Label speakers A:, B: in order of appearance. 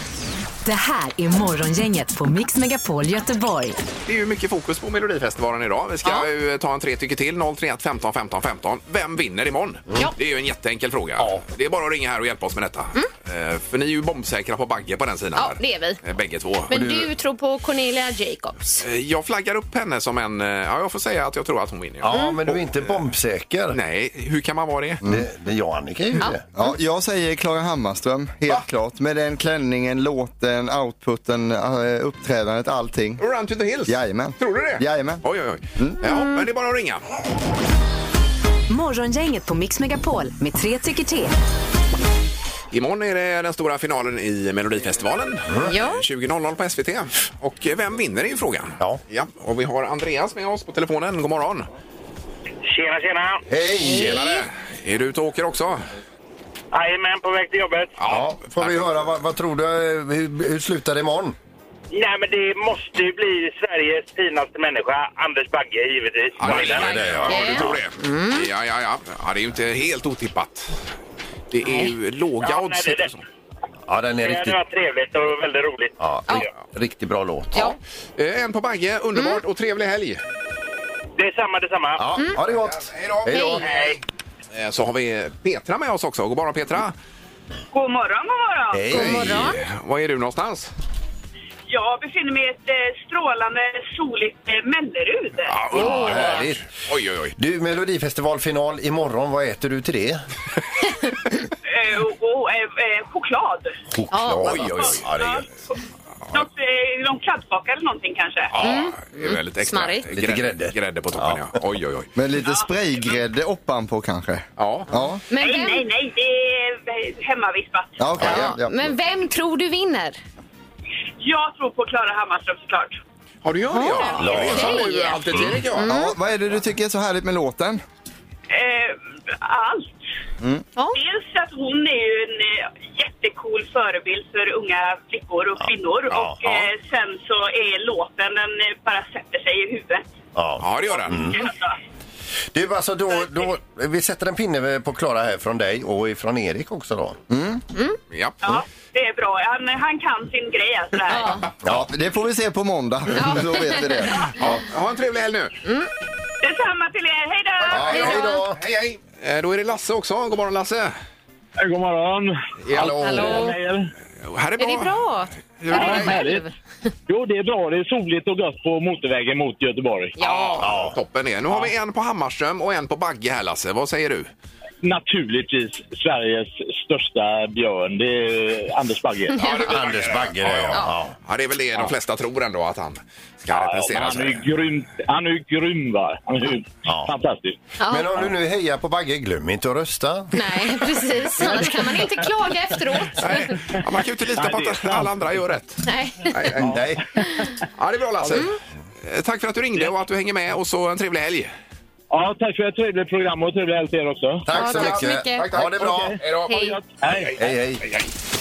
A: Det här är Morgongänget på Mix Megapol Göteborg.
B: Det är ju mycket fokus på Melodifestivalen idag. Vi ska
C: Ja.
B: ju ta en tre tycker till. 031 15 15 15. Vem vinner imorgon?
C: Mm. Ja.
B: Det är ju en jätteenkel fråga.
D: Ja.
B: Det är bara att ringa här och hjälpa oss med detta. Eh, För ni är ju bombsäkra på Bagge på den sidan.
C: Mm. Ja,
B: här.
C: det är vi.
B: Eh, Bägge två.
C: Men du tror på Cornelia Jacobs?
B: Eh, Jag flaggar upp henne som en... eh, Ja, jag får säga att jag tror att hon vinner.
D: Ja, men du är inte bombsäker.
B: Nej, hur kan man vara det?
D: Det, det, jag och Annika är ju det.
E: Ja, jag säger Klara Hammarström, helt klart. Med den klänningen, låten, outputen, eh, uppträdandet, allting.
B: Run to the hills?
E: Jajamän.
B: Tror du det?
E: Jajamän. Mm.
B: Oj, oj, oj. Ja, men det är bara att ringa.
A: Morgongänget på Mix Megapol med tre tycker till.
B: Imorgon är det den stora finalen i Melodifestivalen.
C: Ja.
B: 20.00 på SVT. Och eh, vem vinner är ju frågan.
D: Ja.
B: ja. Och vi har Andreas med oss på telefonen. God morgon.
F: Tjena, tjena!
D: Hej!
B: Tjenare! Är du ute och åker också?
F: Jajamän, på väg till jobbet.
D: Ja, får vi höra, vad, vad tror du, eh, hur, hur slutar det imorgon?
F: Nej, men det måste ju bli Sveriges finaste människa, Anders Bagge, givetvis.
B: Ja, det är det. Ja,
C: Ja.
B: du tror det.
C: Mm.
B: Ja, ja, ja. ja, det är ju inte helt otippat. Det är ju låga
F: Ja,
B: odds.
F: nej, det är det.
D: Ja, den är
F: Det hade
D: riktigt,
F: varit trevligt och väldigt roligt.
D: ja, riktigt, riktigt bra låt.
C: Ja.
B: Eh, En på Bagge. Underbart
C: Mm.
B: och trevlig helg.
F: Detsamma, detsamma.
D: Ja, ha det gott!
B: Hej då.
D: Mm. Hej då!
F: Hej!
B: Eh, Så har vi Petra med oss också. God morgon Petra! Eh,
G: God morgon, god morgon!
C: God morgon.
B: Var är du någonstans?
G: Jag befinner mig i ett eh, strålande soligt eh, Mellerud.
B: underbart.
D: härligt.
B: Oj, oj, oj.
D: Du, Melodifestivalfinal imorgon, vad äter du till det?
G: Eh, och, och eh, eh, choklad.
D: Choklad. Oj, oj, oj. Ja, det är gött.
G: Något, eh, någon kladdkaka eller någonting kanske.
B: Ja, det är väldigt extra.
C: Smarrigt.
B: Grädde-
D: Lite grädde.
B: Grädde på toppen, ja. Oj, oj, oj.
E: Med lite spraygrädde oppanpå kanske.
B: Ja.
E: Ja,
C: Men
G: Nej, nej,
C: vem,
G: nej, det är hemmavispat.
E: ja okej. ja, ja.
C: men vem tror du vinner?
G: Jag tror på Klara Hammarström såklart.
B: Har du gjort det? Ja. Resan
C: Okej.
B: är ju alltid tidigt, ja.
E: Ja, vad är det du tycker är så härligt med låten?
G: Eh, allt.
C: Ja.
G: Dels att hon är ju en eh, jättecool förebild för unga flickor och kvinnor.
D: Ja,
G: och
D: ja.
G: eh, sen så är låten, den eh, bara sätter sig i huvudet.
D: Ja.
B: Ja, det gör den. Mm.
G: Alltså,
D: Du, alltså då, då, vi sätter en pinne på Klara här från dig och från Erik också då. Mm.
B: Ja.
G: ja, det är bra. Han, han kan sin grej alltså. det här.
E: Ja, det får vi se på måndag. Då vet vi det.
B: Ja. Ha en trevlig helg nu.
G: Detsamma till er, hej då!
D: Ja, hej då!
B: Hej, hej. Eh, Då är det Lasse också. God morgon, Lasse.
H: God morgon.
B: Hallå.
C: Hallå.
H: er.
B: Här är
C: Är
B: bra.
C: det bra? Hur är det själv?
I: Jo, det är bra. Det är soligt och gött på motorvägen mot Göteborg.
B: Ja, toppen är. Nu har vi en på Hammarström och en på Bagge här Lasse. Vad säger du?
I: Naturligtvis Sveriges största björn. Det är Anders Bagge.
B: Anders Bagge ja, ja. ja, det är väl det de flesta tror ändå att han ska
I: men
B: representera
I: han är
B: sig.
I: ju grym, han är ju grym va? Han är ju fantastisk.
D: Men om du nu hejar på Bagge, glöm inte att rösta.
C: Nej, precis. Annars kan man inte klaga efteråt.
B: Ja, man kan ju inte lita på att alla andra gör rätt.
C: Nej.
B: Nej, nej, nej. Ja, det är bra Lasse.
C: Mm.
B: Eh, Tack för att du ringde och att du hänger med och så en trevlig helg.
I: Ja, tack för ett trevligt program och trevlig helg till er också.
B: Tack Ja, så tack så mycket. mycket. Tack, tack. Ha det bra. Okej. Hej då. Hej.
I: Hej.
D: Hej, hej.